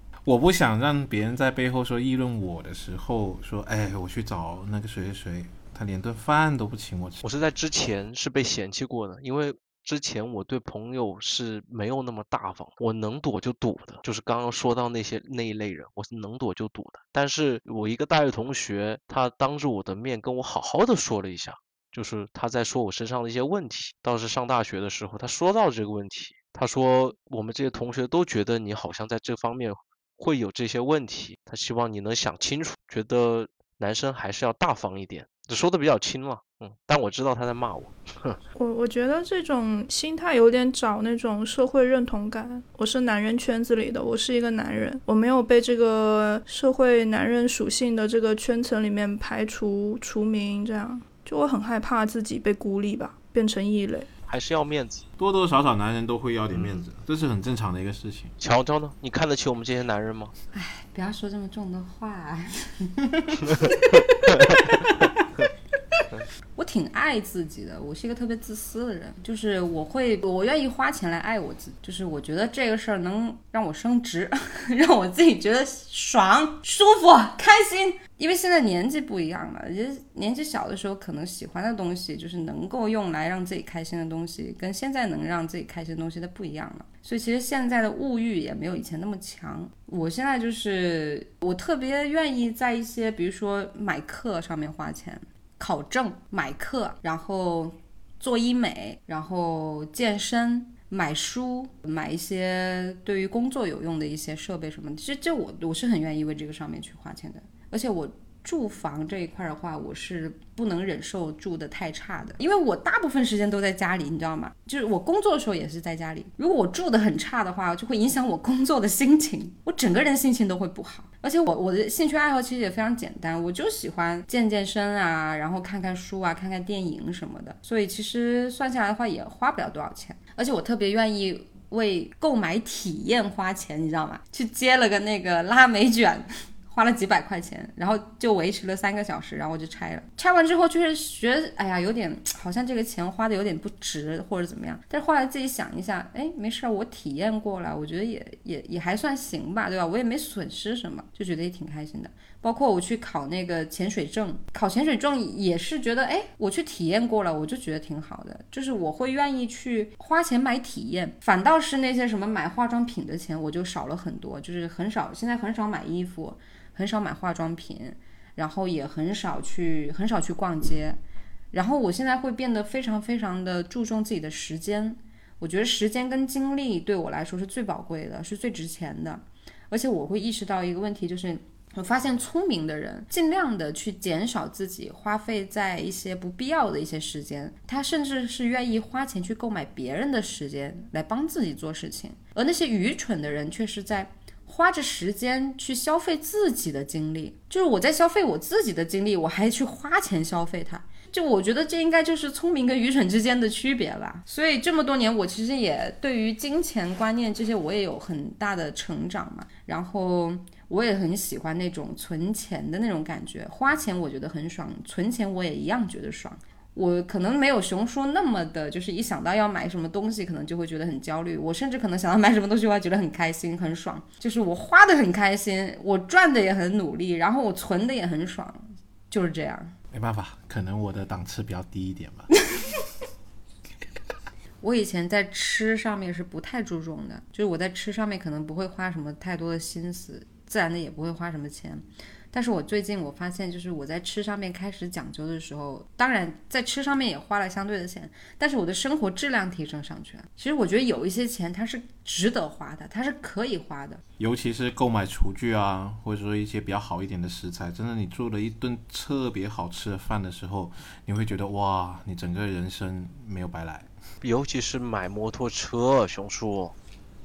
我不想让别人在背后说议论我的时候说，哎，我去找那个谁谁谁，他连顿饭都不请我吃。我是在之前是被嫌弃过的，因为之前我对朋友是没有那么大方，我能躲就躲的，就是刚刚说到那些那一类人，我是能躲就躲的。但是我一个大学同学，他当着我的面跟我好好的说了一下，就是他在说我身上的一些问题。当时上大学的时候，他说到这个问题，他说我们这些同学都觉得你好像在这方面会有这些问题，他希望你能想清楚，觉得男生还是要大方一点。只说的比较轻了，嗯，但我知道他在骂我。我我觉得这种心态有点找那种社会认同感。我是男人圈子里的，我是一个男人，我没有被这个社会男人属性的这个圈层里面排除除名，这样就我很害怕自己被孤立吧，变成异类。还是要面子。多多少少男人都会要点面子，这是很正常的一个事情。乔乔呢？你看得起我们这些男人吗？不要说这么重的话、啊 我挺爱自己的，我是一个特别自私的人，就是我会，我愿意花钱来爱我自己，就是我觉得这个事儿能让我升职， 让我自己觉得爽、舒服、开心。因为现在年纪不一样了，也年纪小的时候可能喜欢的东西，就是能够用来让自己开心的东西，跟现在能让自己开心的东西它不一样了。所以其实现在的物欲也没有以前那么强。我现在就是我特别愿意在一些，比如说买课上面花钱，考证、买课，然后做医美，然后健身、买书、买一些对于工作有用的一些设备什么的。其实这我我是很愿意为这个上面去花钱的，而且我。住房这一块的话，我是不能忍受住的太差的，因为我大部分时间都在家里，你知道吗？就是我工作的时候也是在家里。如果我住的很差的话，就会影响我工作的心情，我整个人心情都会不好。而且我我的兴趣爱好其实也非常简单，我就喜欢健健身啊，然后看看书啊，看看电影什么的。所以其实算下来的话，也花不了多少钱。而且我特别愿意为购买体验花钱，你知道吗？去接了个那个拉美卷，花了几百块钱，然后就维持了三个小时，然后我就拆了。拆完之后确实觉得，哎呀，有点好像这个钱花的有点不值或者怎么样。但是后来自己想一下，哎，没事儿，我体验过了，我觉得也也也还算行吧，对吧？我也没损失什么，就觉得也挺开心的。包括我去考那个潜水证，考潜水证也是觉得，哎，我去体验过了，我就觉得挺好的，就是我会愿意去花钱买体验，反倒是那些什么买化妆品的钱，我就少了很多，就是很少，现在很少买衣服，很少买化妆品，然后也很少去很少去逛街，然后我现在会变得非常非常的注重自己的时间，我觉得时间跟精力对我来说是最宝贵的，是最值钱的，而且我会意识到一个问题，就是我发现聪明的人尽量的去减少自己花费在一些不必要的一些时间，他甚至是愿意花钱去购买别人的时间来帮自己做事情，而那些愚蠢的人却是在花着时间去消费自己的精力，就是我在消费我自己的精力，我还去花钱消费它。就我觉得这应该就是聪明跟愚蠢之间的区别吧。所以这么多年，我其实也对于金钱观念这些我也有很大的成长嘛。然后我也很喜欢那种存钱的那种感觉，花钱我觉得很爽，存钱我也一样觉得爽。我可能没有熊叔那么的，就是一想到要买什么东西，可能就会觉得很焦虑。我甚至可能想到买什么东西，我还觉得很开心、很爽，就是我花的很开心，我赚的也很努力，然后我存的也很爽，就是这样。没办法，可能我的档次比较低一点吧。我以前在吃上面是不太注重的，就是我在吃上面可能不会花什么太多的心思，自然的也不会花什么钱。但是我最近我发现，就是我在吃上面开始讲究的时候，当然在吃上面也花了相对的钱，但是我的生活质量提升上去了。其实我觉得有一些钱它是值得花的，它是可以花的。尤其是购买厨具啊，或者说一些比较好一点的食材，真的你做了一顿特别好吃的饭的时候，你会觉得哇，你整个人生没有白来。尤其是买摩托车，啊熊叔，